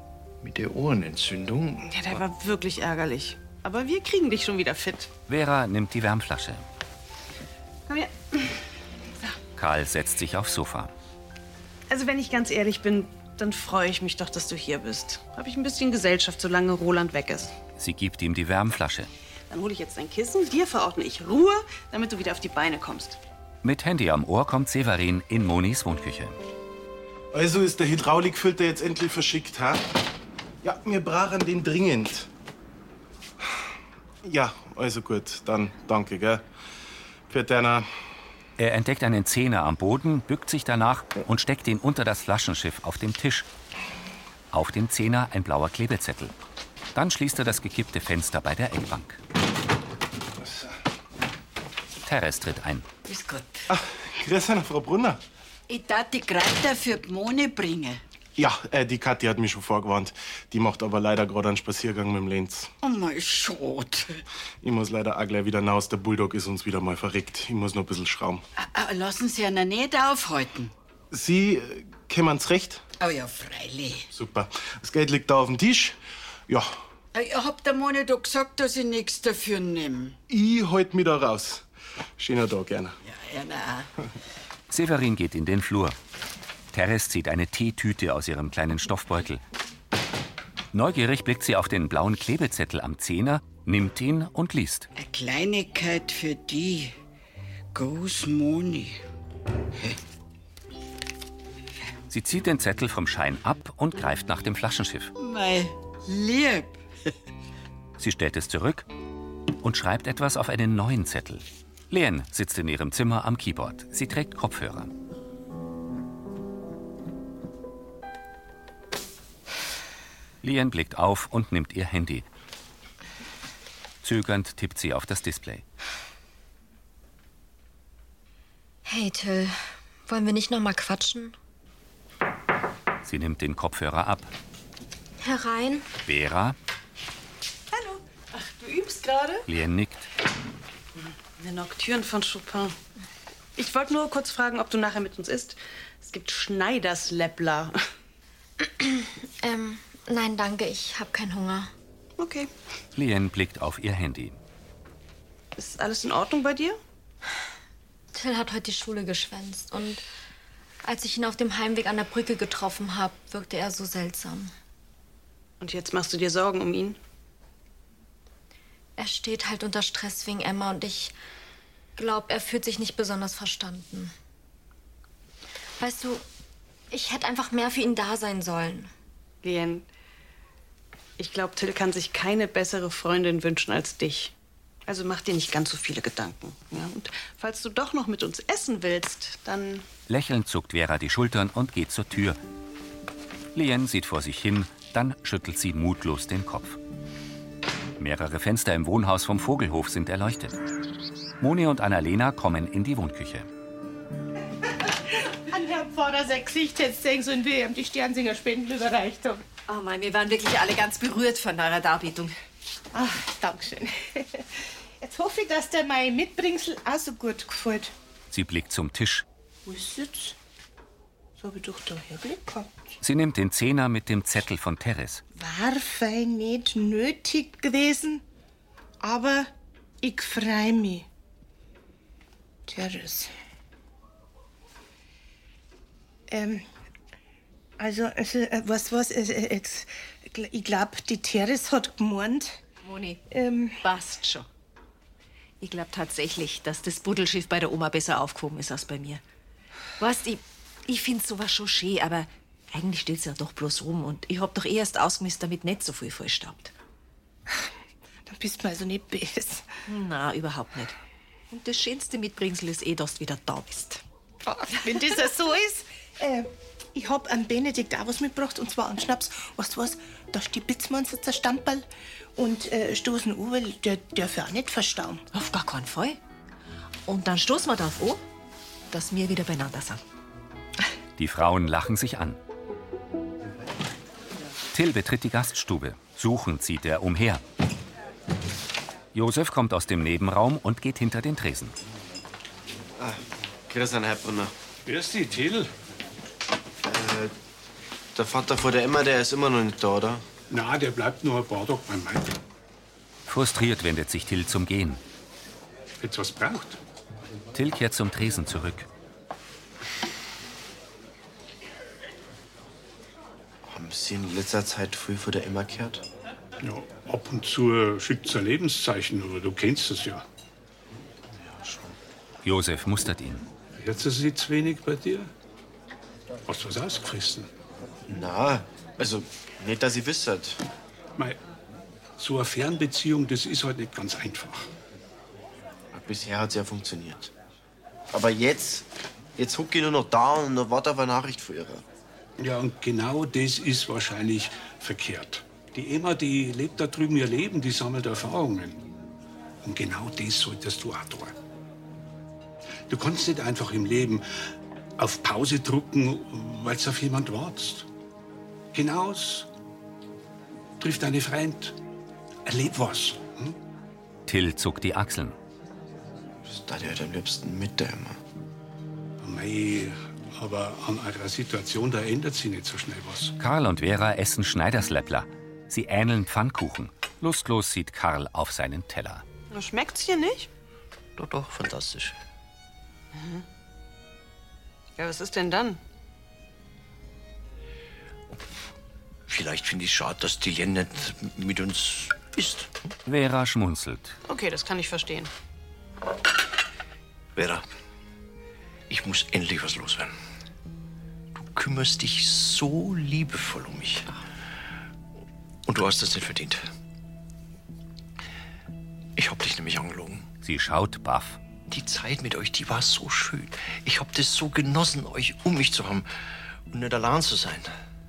mit der Ohrenentzündung. Ja, der war wirklich ärgerlich. Aber wir kriegen dich schon wieder fit. Vera nimmt die Wärmflasche. Komm her. Karl setzt sich aufs Sofa. Also, wenn ich ganz ehrlich bin, dann freue ich mich doch, dass du hier bist. Habe ich ein bisschen Gesellschaft, solange Roland weg ist. Sie gibt ihm die Wärmflasche. Dann hole ich jetzt dein Kissen. Dir verordne ich Ruhe, damit du wieder auf die Beine kommst. Mit Handy am Ohr kommt Severin in Monis Wohnküche. Also ist der Hydraulikfilter jetzt endlich verschickt, ha? Ja, wir brauchen den dringend. Ja, also gut, dann danke, gell? Für deiner. Er entdeckt einen Zehner am Boden, bückt sich danach und steckt ihn unter das Flaschenschiff auf dem Tisch. Auf dem Zehner ein blauer Klebezettel. Dann schließt er das gekippte Fenster bei der Eckbank. Teres tritt ein. Grüß Gott. Ach, grüß Anna, Frau Brunner. Ich darf die Kräuter für die Mone bringen. Ja, äh, die Kathi hat mich schon vorgewarnt. Die macht aber leider gerade einen Spaziergang mit dem Lenz. Oh mein Schott. Ich muss leider auch gleich wieder raus. Der Bulldog ist uns wieder mal verrückt. Ich muss noch ein bisschen schrauben. Ah, Lassen Sie einen nicht aufhalten. Sie äh, kämmen's recht? Oh ja, freilich. Super. Das Geld liegt da auf dem Tisch. Ja, Äh, Ich hab der Mone doch gesagt, dass ich nichts dafür nehme. ich halt mich da raus. Schöner Tag, gerne. Ja, na. Severin geht in den Flur. Teres zieht eine Teetüte aus ihrem kleinen Stoffbeutel. Neugierig blickt sie auf den blauen Klebezettel am Zehner, nimmt ihn und liest. Eine Kleinigkeit für die. Großmoni. Sie zieht den Zettel vom Schein ab und greift nach dem Flaschenschiff. Mein Lieb. Sie stellt es zurück und schreibt etwas auf einen neuen Zettel. Lien sitzt in ihrem Zimmer am Keyboard. Sie trägt Kopfhörer. Lien blickt auf und nimmt ihr Handy. Zögernd tippt sie auf das Display. Hey Till, wollen wir nicht noch mal quatschen? Sie nimmt den Kopfhörer ab. Herein? Vera, Ach, du übst gerade? Lien nickt. Eine Nocturne von Chopin. Ich wollte nur kurz fragen, ob du nachher mit uns isst. Es gibt Schneiders Läppler. Ähm, nein, danke, ich habe keinen Hunger. Okay. Lien blickt auf ihr Handy. Ist alles in Ordnung bei dir? Till hat heute die Schule geschwänzt und als ich ihn auf dem Heimweg an der Brücke getroffen habe, wirkte er so seltsam. Und jetzt machst du dir Sorgen um ihn? Er steht halt unter Stress wegen Emma und ich glaube, er fühlt sich nicht besonders verstanden. Weißt du, ich hätte einfach mehr für ihn da sein sollen. Lien, ich glaube, Till kann sich keine bessere Freundin wünschen als dich. Also mach dir nicht ganz so viele Gedanken. Ja? Und falls du doch noch mit uns essen willst, dann Lächelnd zuckt Vera die Schultern und geht zur Tür. Lien sieht vor sich hin, dann schüttelt sie mutlos den Kopf. Mehrere Fenster im Wohnhaus vom Vogelhof sind erleuchtet. Moni und Annalena kommen in die Wohnküche. An Herrn Pfarrer sein Gesicht jetzt sehen sollen, wie ihm die Sternsinger Spenden überreicht haben. Oh Mann, wir waren wirklich alle ganz berührt von eurer Darbietung. Ach, Dankeschön. Jetzt hoffe ich, dass dir mein Mitbringsel auch so gut gefällt. Sie blickt zum Tisch. Wo ist jetzt? So habe ich doch da hergelegt gehabt. Sie nimmt den Zehner mit dem Zettel von Teres. War fein nicht nötig gewesen, aber ich freu mich. Therese. Ähm, also, also äh, was, was, äh, äh, jetzt, gl- ich glaube, die Therese hat gemeint. Moni, Ähm. passt schon. Ich glaube tatsächlich, dass das Buddelschiff bei der Oma besser aufgehoben ist als bei mir. Weißt, ich, ich finde sowas schon schön, aber eigentlich steht's ja doch bloß rum und ich hab doch eh erst ausgemisst, damit nicht so viel vollstaubt. Dann bist du also nicht böse. Na, überhaupt nicht. Und das schönste Mitbringsel ist eh, dass du wieder da bist. Wenn das so ist. Äh, ich hab an Benedikt auch was mitgebracht, und zwar an Schnaps. Weißt du was? Da stibitzen wir uns jetzt ein Stamperl und äh, stoßen an, weil der darf ja auch nicht verstauen. Auf gar keinen Fall. Und dann stoßen wir darauf an, dass wir wieder beieinander sind. Die Frauen lachen sich an. Till betritt die Gaststube. Suchend zieht er umher. Josef kommt aus dem Nebenraum und geht hinter den Tresen. Ah, Grüß an, Herr Brunner. Grüß dich, Till. Äh, der Vater vor der Emma, der ist immer noch nicht da, oder? Na, der bleibt nur ein paar Tage bei mir. Frustriert wendet sich Till zum Gehen. Jetzt was braucht. Till kehrt zum Tresen zurück. Haben Sie in letzter Zeit früh vor der Emma gehört? Ja, ab und zu schickt sie ein Lebenszeichen, aber du kennst das ja. Josef mustert ihn. Jetzt ist sie zu wenig bei dir. Hast du was ausgefressen? Na, also nicht, dass ihr wisset. Mei, so eine Fernbeziehung, das ist halt nicht ganz einfach. Bisher hat es ja funktioniert. Aber jetzt, jetzt huck ich nur noch da und noch warte auf eine Nachricht von ihrer. Ja, und genau das ist wahrscheinlich verkehrt. Die Emma, die lebt da drüben ihr Leben, die sammelt Erfahrungen. Und genau das solltest du auch tun. Du kannst nicht einfach im Leben auf Pause drucken, weil du auf jemand wartest. Hinaus, triff deine Freund, erleb was. Till zuckt die Achseln. Da die halt am liebsten mit der Emma. Mei, aber an eurer Situation, da ändert sich nicht so schnell was. Karl und Vera essen Schneidersläppler. Sie ähneln Pfannkuchen. Lustlos sieht Karl auf seinen Teller. Schmeckt's hier nicht? Doch, doch, fantastisch. Mhm. Ja, was ist denn dann? Vielleicht finde ich schade, dass die Jen nicht mit uns ist. Vera schmunzelt. Okay, das kann ich verstehen. Vera, ich muss endlich was loswerden. Du kümmerst dich so liebevoll um mich. Und du hast das nicht verdient. Ich hab dich nämlich angelogen. Sie schaut baff. Die Zeit mit euch, die war so schön. Ich hab das so genossen, euch um mich zu haben und nicht allein zu sein.